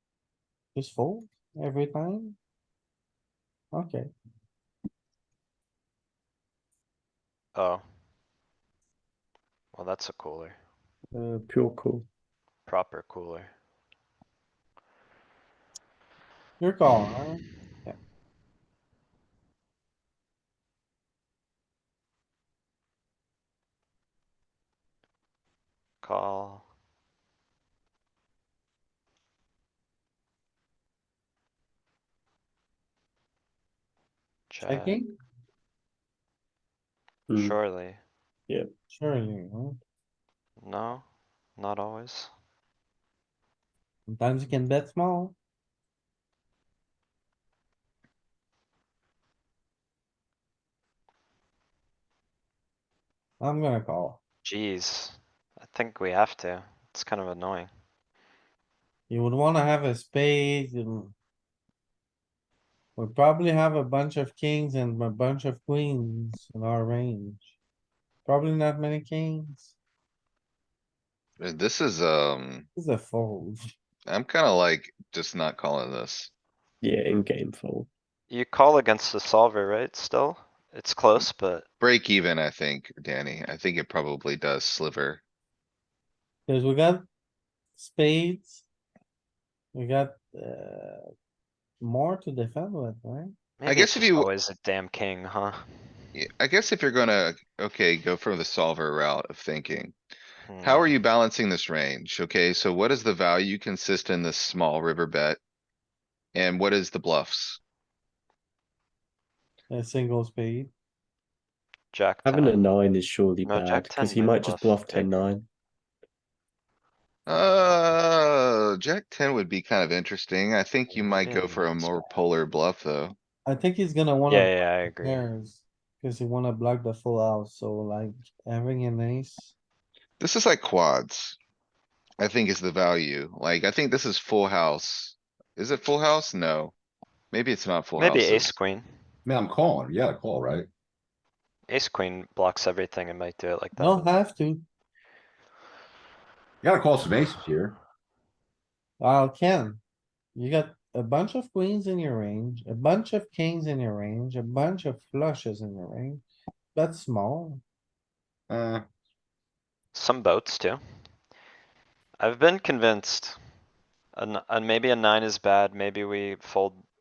Just fold every time? Okay, Oh. Well, that's a cooler, Uh, pure call. proper cooler. your call, alright? Mm, Yeah. Call. Check, Checking? Mm. surely. Surely, right? No, not always. Sometimes you can bet small. I'm gonna call. Jeez, I think we have to. It's kind of annoying. You would wanna have a spade and. We probably have a bunch of kings and a bunch of queens in our range. Probably not many kings. Uh, This is, um, This is a fold. I'm kinda like just not calling this. Yeah, in game fold. You call against the solver, right? Still? It's close, but Break even, I think, Danny. I think it probably does sliver. Cause we got spades. We got, uh, more to defend with, right? maybe it's guess if just you- always a damn king, huh? Yeah, I guess if you're gonna, okay, go for the solver route of thinking. Hmm. How are you balancing this range? Okay, so what is the value consist in this small river bet? And what is the bluffs? A single spade. Jack Having a ten. nine is surely Uh, No, bad Jack because 10 he with might just bluff bluff 10 big. 9. Uh, Jack ten would be kind of interesting. I think you might go Yeah, for a that's more polar bluff, though. I think he's gonna wanna. Yeah, yeah, I agree. pairs, cause you wanna block the full house, so like having an ace, This is like quads. I think is the value. Like, I think this is full house. Is it full house? No. Maybe it's not full house. Maybe ace queen. Man, I'm calling. Yeah, call, right? Ace queen blocks everything and might do it like don't that. have to, You gotta call some aces here. well, Ken. You got a bunch of queens in your range, a bunch of kings in your range, a bunch of flushes in your range, that's small. Uh, Some boats too. I've been convinced. And, and maybe a nine is bad. Maybe we fold